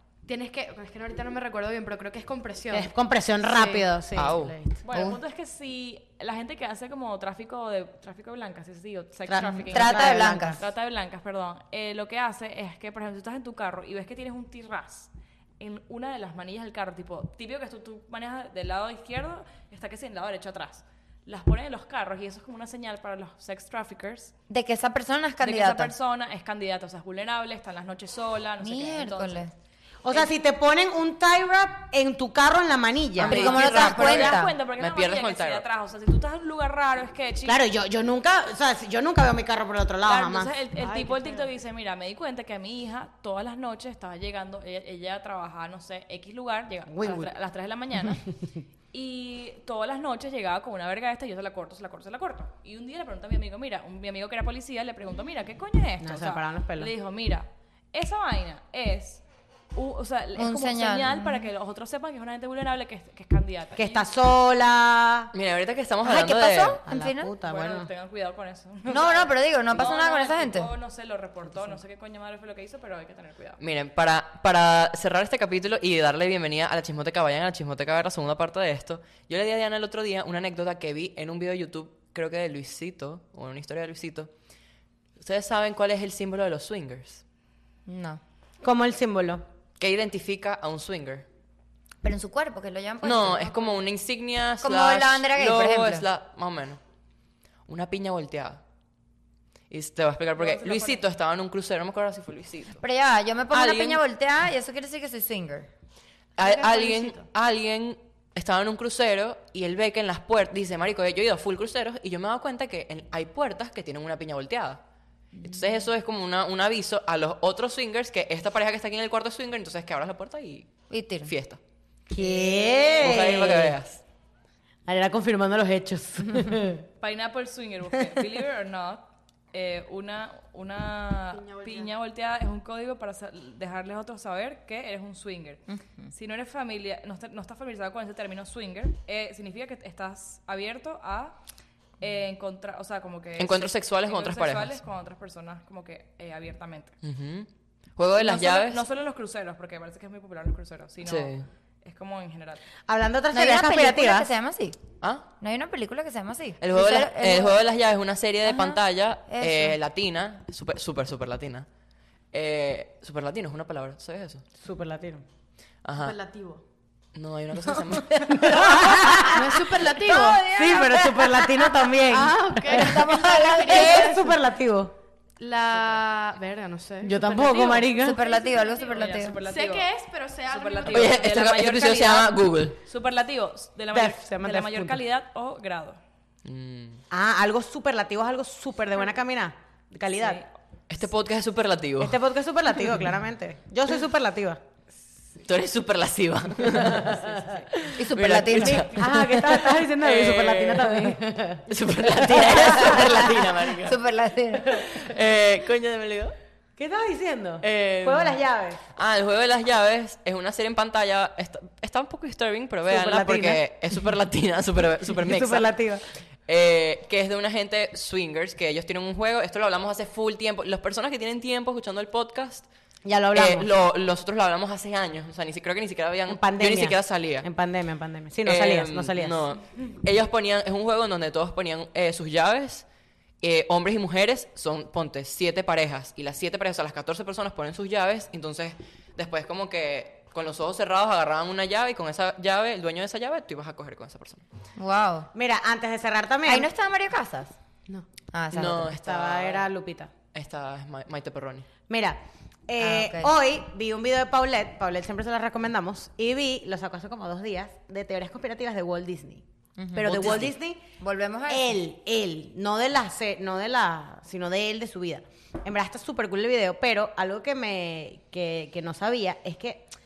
Tienes que. Es que ahorita no me recuerdo bien, pero creo que es compresión. Es compresión rápido, sí. Au. Bueno, el Oh. punto es que si la gente que hace como tráfico de tráfico de blancas, sí, sí, o sex Tra- trafficking. Trata de de blancas. blancas. Trata de blancas, perdón. Eh, lo que hace es que, por ejemplo, tú estás en tu carro y ves que tienes un tirraz en una de las manillas del carro, tipo, típico que tú, tú manejas del lado izquierdo, está que sí, en el lado derecho atrás. Las ponen en los carros y eso es como una señal para los sex traffickers De que esa persona es de que esa candidata. persona es candidata, o sea, es vulnerable, está en las noches sola, no sé qué. Entonces, Miércoles. O sea, si te ponen un tie wrap en tu carro en la manilla. Pero Sí, ¿cómo no te tirras, das pero te das cuenta? cuenta porque Me es una pierdes manilla con que el se ve tarot. atrás, o sea, si tú estás en un lugar raro, sketchy, Claro, yo, yo nunca, o sea, yo nunca veo mi carro por el otro lado, Claro, jamás. Entonces el, el tipo del TikTok dice, mira, me di cuenta que a mi hija todas las noches estaba llegando, ella, ella trabajaba, no sé, X lugar, llegaba a las, Wynwood. tre- a las 3 de la mañana, y todas las noches llegaba con una verga esta, y yo se la corto, se la corto, se la corto. Y un día le pregunto a mi amigo, mira, un- mi amigo que era policía, le pregunto, mira, ¿qué coño es esto? No, se me pararon los pelos. Le dijo, mira, esa vaina es... u- o sea, es Un como señal. un señal para que los otros sepan que es una gente vulnerable que es, que es candidata. Que Y- está sola. Mira, ahorita que estamos Ajá, hablando ¿qué de- pasó? A Al la final. puta, bueno, bueno. tengan cuidado con eso. No, no, pero digo, no pasa nada con el esa gente. tipo, no sé, lo reportó, no sé qué coño madre fue lo que hizo, pero hay que tener cuidado. Miren, para, para cerrar este capítulo y darle bienvenida a la chismoteca, vayan a la chismoteca a ver la segunda parte de esto. Yo le di a Diana el otro día una anécdota que vi en un video de YouTube, creo que de Luisito, o en una historia de Luisito. Ustedes saben cuál es el símbolo de los swingers, No. Como el símbolo. que identifica a un swinger. Pero en su cuerpo, que lo llevan puesto. No, es como una insignia. Pues Como slash la bandera gay, por logo, ejemplo. sla- más o menos. Una piña volteada. Y te voy a explicar por qué. Luisito estaba en un crucero, no me acuerdo si fue Luisito. Pero ya, yo me pongo Alguien- una piña volteada y eso quiere decir que soy swinger. Al- alguien, alguien estaba en un crucero y él ve que en las puertas, dice, marico, yo he ido a full cruceros y yo me he dado cuenta que en- hay puertas que tienen una piña volteada. Entonces eso es como una- un aviso a los otros swingers que esta pareja que está aquí en el cuarto es swinger, entonces que abras la puerta y Y tiro. fiesta. Busca ahí para que ¿Qué? veas. Ahora confirmando los hechos. Pineapple Swinger, busqué. Believe it or not, eh, una, una piña, Piña volteada. volteada. es un código para sa- dejarles a otros saber que eres un swinger. Si no eres familia, no, está- no estás familiarizado con ese término swinger, eh, significa que estás abierto a eh, encontrar, o sea, como que... Encuentros sexuales con otras encuentros parejas. sexuales con otras personas, como que eh, abiertamente. Ujú. Juego de las no llaves. Solo, no solo en los cruceros, porque parece que es muy popular en los cruceros, sino Sí. es como en general. Hablando de otras ¿No hay teorías una película que conspirativas. se llama así? ¿Ah? ¿No hay una película que se llama así? El juego, de las, Crucero- el juego de las llaves es una serie de Ajá, pantalla eh, eso. latina, súper, súper, súper latina. Eh, super latino es una palabra, ¿sabes eso? Super latino. Ajá. Superlativo. No, hay una cosa que se llama... ¿No es superlativo? Sí, pero super latino también. ah, ok. Estamos hablando ¿Qué es superlativo? La. Verga, no sé. Yo tampoco, marica. Superlativo, algo Ya, superlativo. superlativo. Sé qué es, pero sea. algo Superlativo. Oye, De este, la este mayor episodio se calidad. llama Google. Superlativos, de la Def, mayor, se llama de la def, mayor punto. calidad o grado. Ah, algo superlativo es algo súper de buena caminada. De calidad. Este podcast es superlativo. Este podcast es superlativo, claramente. Yo soy superlativa. Tú eres superlasiva. Y superlativo. Ajá, ¿qué estabas, estabas diciendo? de Eh, Superlatina también. superlatina, eres superlatina, marica. Superlativo. Eh, coño, me olvidó. ¿Qué estabas diciendo? Eh, Juego de las llaves. Ah, el juego de las llaves es una serie en pantalla. Está, está un poco disturbing, pero véanla Superlatina. porque es super latina, super, super mexa. Superlativa. Eh, que es de una gente swingers, que ellos tienen un juego. Esto lo hablamos hace full tiempo. Las personas que tienen tiempo escuchando el podcast, Ya lo hablamos. eh, lo- nosotros lo hablamos hace años. O sea, ni, si- creo que ni siquiera habían. En pandemia. Yo ni siquiera salía. En pandemia, en pandemia. Sí, no Eh, salías, no salías. No. Ellos ponían, es un juego en donde todos ponían eh, sus llaves. eh, hombres y mujeres son, ponte, siete parejas. Y las siete parejas, o sea, las 14 personas ponen sus llaves. Entonces, después como que con los ojos cerrados agarraban una llave y con esa llave, el dueño de esa llave, tú ibas a coger con esa persona. Wow. Mira, antes de cerrar también. Ahí no estaba Mario Casas. No. Ah, esa es no, otra. estaba, estaba... era Lupita. Esta es Ma- Maite Perroni. Mira, eh, Ah, ok. hoy vi un video de Paulette, Paulette siempre se la recomendamos, y vi, lo sacó hace como dos días, de teorías conspirativas de Walt Disney. Pero de Walt Walt Disney. Disney, Volvemos a eso. él, él, no de la, se- no de la, sino de él, de su vida. En verdad está súper cool el video, pero algo que me, que, que no sabía es que,